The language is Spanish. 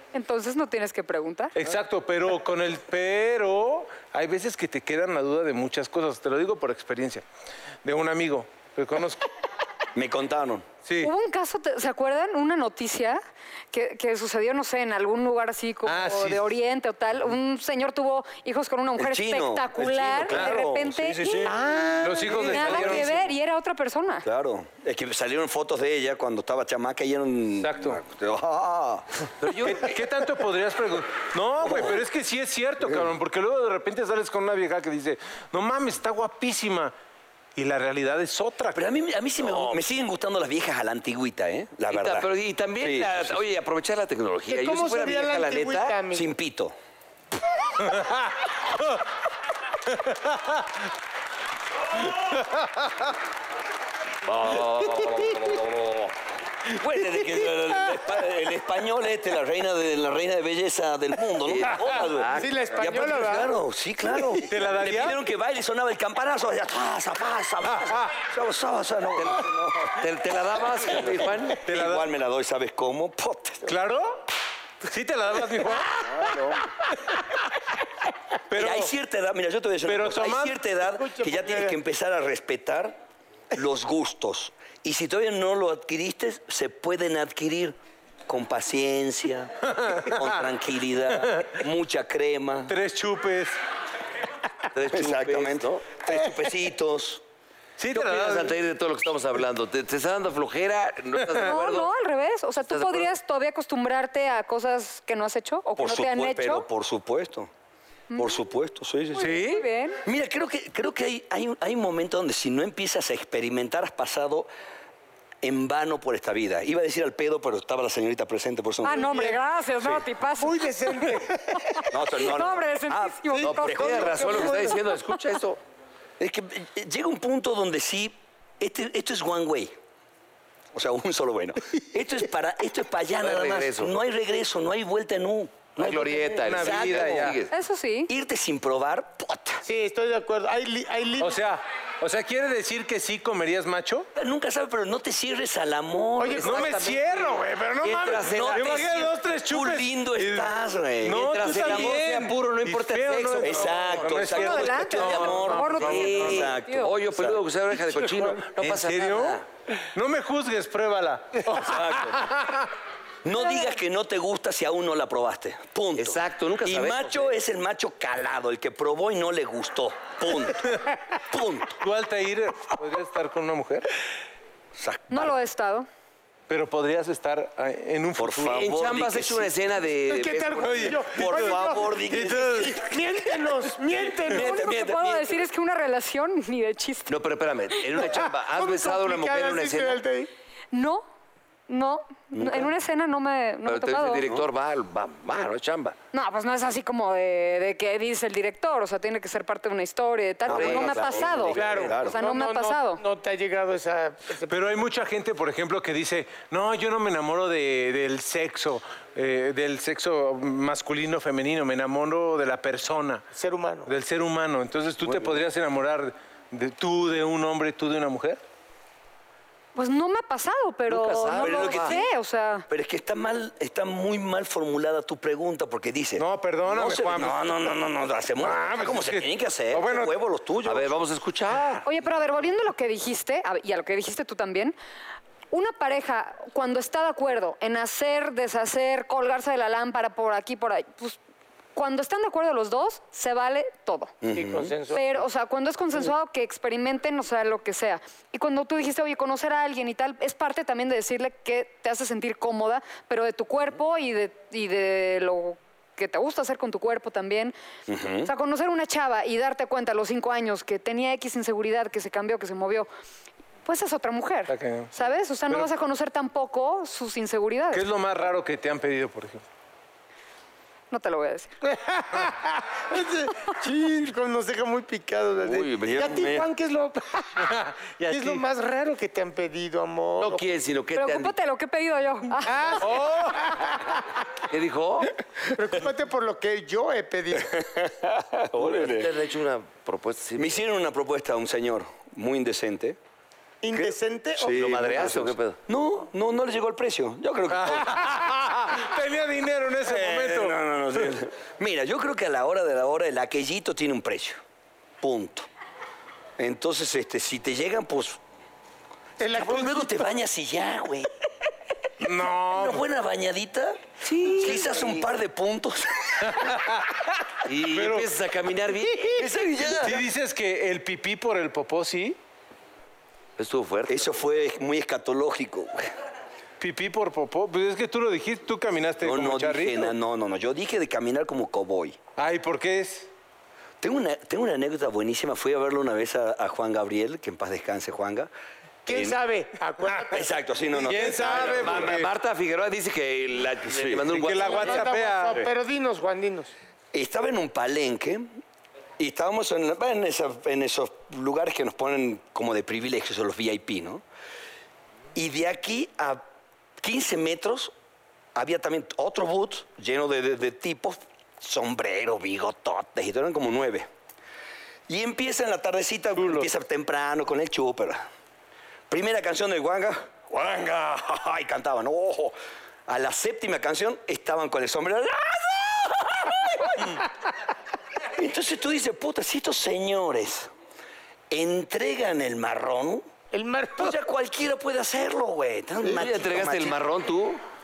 Entonces no tienes que Eh. preguntar. Exacto, pero con el pero hay veces que te quedan la duda de muchas cosas. Te lo digo por experiencia. De un amigo que conozco. me contaron. Sí. Hubo un caso, ¿te- ¿se acuerdan? Una noticia que, que sucedió, no sé, en algún lugar así como Ah, sí, sí. de Oriente o tal. Un señor tuvo hijos con una mujer El chino, el chino, espectacular. De claro. repente, Sí, sí, sí. ¡ah! Los hijos le nada salieron- que ver, y era otra persona. Claro. Es que salieron fotos de ella cuando estaba chamaca y eran... Exacto. Ah. ¿Qué, qué tanto podrías preguntar? No, güey, pero es que sí es cierto, cabrón, porque luego de repente sales con una vieja que dice, no mames, está guapísima. Y la realidad es otra. Pero a mí, a mí sí me, me siguen gustando las viejas a la antigüita, ¿eh? La Y, ta- verdad. pero- y también, Sí, la- oye, aprovechar la tecnología. ¿Que Yo ¿Cómo si fuera sería vieja, la la neta, antigüita, mi- Sin pito. Pues desde que el, el- el- el español este, la reina de la reina de belleza del mundo, ¿no? Jodas, güey. Sí, la Y española, ¿verdad? Claro, sí, claro. ¿Te la daría? Le pidieron que baile y sonaba el campanazo. Ya, pasa, pasa, pasa. Pasa, pasa, no. ¿Te, te la dabas, mi Juan? ¿Te la da- Igual me la doy, ¿sabes cómo? Puta. ¿Claro? ¿Sí te la dabas, mi Juan? Pero, Mira, hay cierta edad, mira, yo te voy a decir, una pero cosa, Tomás- hay cierta edad Escucha, que ya porque- tienes que empezar a respetar los gustos. Y si todavía no lo adquiriste, se pueden adquirir con paciencia, con tranquilidad, mucha crema, tres chupes. tres chupes, Exactamente. ¿no? tres chupecitos. ¿Sí ¿Qué te la opinas, dabas? Altair, de todo lo que estamos hablando? ¿Te, te está dando flojera? ¿No estás de No, acuerdo? no, al revés. O sea, tú ¿Estás de acuerdo? podrías todavía acostumbrarte a cosas que no has hecho o que Por no te han supue- hecho. Mm. pero por supuesto, por supuesto, sí, sí, sí. ¿Sí? Muy bien. Mira, creo que, creo que hay, hay, un- hay un momento donde si no empiezas a experimentar, has pasado en vano por esta vida. Iba a decir al pedo, pero estaba la señorita presente, por eso... Ah, no, hombre, gracias. No, te pasa. Muy decente. No, pero no, no. No, hombre, Ah, decentísimo. No, pero Costo. tienes razón lo que está diciendo. Escucha esto. es que eh, llega un punto donde sí, este, esto es one way. O sea, un solo bueno. Esto es para, esto es para allá No hay nada más. regreso. No hay regreso, no hay vuelta en U. No hay glorieta, vuelta en U. la vida Exacto. ya. Sigues. Eso sí. Irte sin probar, puta. Sí, estoy de acuerdo. Hay, li- hay límites. O sea, o sea, ¿quiere decir que sí comerías macho? Nunca sabes, pero no te cierres al amor. Oye, No me Exactamente. cierro, güey, pero no Mientras mames. el- No, no me te imagino sientes- dos, tres tú chupes. lindo estás, güey. No, Mientras tú el amor también. sea puro, no Y importa el feo, sexo. no es- Exacto, no, no es exacto. cierto. es cuestión de No, amor. amor no tiene Sí, sentido. exacto. Oye, peludo que sea oreja de cochino. No ¿En pasa serio? nada. No me juzgues, pruébala. No digas que no te gusta si aún no la probaste. Punto. Exacto, nunca Y sabemos, macho es el macho calado, el que probó y no le gustó. Punto. Punto. ¿Tú, Altair, podrías estar con una mujer? No lo he estado. Pero podrías estar ah, en un Por futuro. favor. En Chamba has di que hecho una escena de... ¿Qué tal, de- güey? Yo- Eh, Por Oye, no, favor, di que- Entonces, Miéntenos, miéntenos. Lo único que miente, puedo miente. decir es que una relación ni de chiste. No, pero espérame. En una chamba, ¿has Muy besado a una mujer en complicada, una sí, señor escena? Altair. No, no. no, En una escena no me, no me Pero ha entonces tocado. el director va, al- va, va, no es chamba. No, pues no es así como de, de que dice el director. O sea, tiene que ser parte de una historia y tal. Ah, pero no bueno, me ha claro, pasado. claro. O sea, no, me ha pasado. No, te ha llegado esa. ese- Pero hay mucha gente, por ejemplo, que dice, no, yo no me enamoro de- del sexo, eh, del sexo masculino, femenino, me enamoro de la persona, Ser humano. del ser humano. Entonces, ¿tú te podrías enamorar de, tú de un hombre, tú de una mujer? Pues no me ha pasado, pero Nunca no sabes lo lo que sé. tiene. O sea, Pero es que está mal, está muy mal formulada tu pregunta porque dice. No, perdóname, no se- Juan. No, no, no, no, no, hacemos Ah, pues como es se que- tienen que hacer. Ah, bueno. huevo los tuyos. A ver, vamos a escuchar. oye, pero a ver, volviendo a lo que dijiste a- y a lo que dijiste tú también. Una pareja, cuando está de acuerdo en hacer, deshacer, colgarse de la lámpara por aquí, por ahí, pues cuando están de acuerdo los dos, se vale todo. Sí, consenso. Pero, o sea, cuando es consensuado, que experimenten, o sea, lo que sea. Y cuando tú dijiste, oye, conocer a alguien y tal, es parte también de decirle que te hace sentir cómoda, pero de tu cuerpo y de, y de lo que te gusta hacer con tu cuerpo también. O sea, conocer una chava y darte cuenta a los cinco años que tenía X inseguridad, que se cambió, que se movió, pues es otra mujer, Está cañón. ¿sabes? O sea, no vas a conocer tampoco sus inseguridades. ¿Qué es lo más raro que te han pedido, por ejemplo? No te lo voy a decir. Ese- Chin, con- nos deja muy picados. ¿verdad? Uy, me- ¿Y a ti, me- Juan, qué es lo, ¿Y a qué es ti? lo más raro que te han pedido, amor? No quién, sino qué te han Preocúpate de lo que he pedido yo. Ah, ¿Qué dijo? Preocúpate por lo que yo he pedido. Te han hecho una propuesta Me así. hicieron una propuesta a un señor muy indecente. ¿Indecente o ¿Lo madreaste o madreazo, qué pedo? No, no, no le llegó el precio. Yo creo que. Ah, Tenía dinero en ese Eh, momento. No, no, no. sí. Mira, yo creo que a la hora de la hora el aquellito tiene un precio. Punto. Entonces, este, si te llegan, pues. el cabrón, luego te bañas y ya, güey. No. Una buena bañadita. Sí. Quizás un par de puntos. Y empiezas a caminar bien. Esa y ya. Si dices que el pipí por el popó, sí. Estuvo fuerte. Eso fue muy escatológico. güey. Pipí por popó. Pues es que tú lo dijiste, tú caminaste No, como no dije charrito. nada. No, no, no. Yo dije de caminar como cowboy. Ay, ¿por qué es? Tengo una, tengo una anécdota buenísima. Fui a verlo una vez a, a Juan Gabriel, que en paz descanse, Juanga. ¿Quién En- sabe? Ah, Acuérdate. Exacto, sí, no, no. ¿Quién sabe? Ma- Ma- porque- Marta Figueroa dice que la, le mandó un que la WhatsApp. eh. whatsappea. Pero dinos, Juan, dinos. Estaba en un palenque y estábamos en, la- en esa- en esos lugares que nos ponen como de privilegios, o los VIP, ¿no? Y de aquí a 15 metros había también otro boot lleno de, de- de tipos, sombreros, bigototes, y todo, eran como nueve. Y empieza en la tardecita, empieza temprano con el chúpera. Primera canción del Huanga, Huanga, y cantaban, ojo. A la séptima canción estaban con el sombrero. Entonces tú dices, puta, si estos señores entregan el marrón, El mar. pues ya cualquiera puede hacerlo, güey. Tan ¿Tú machito, ya entregaste el machito. marrón tú?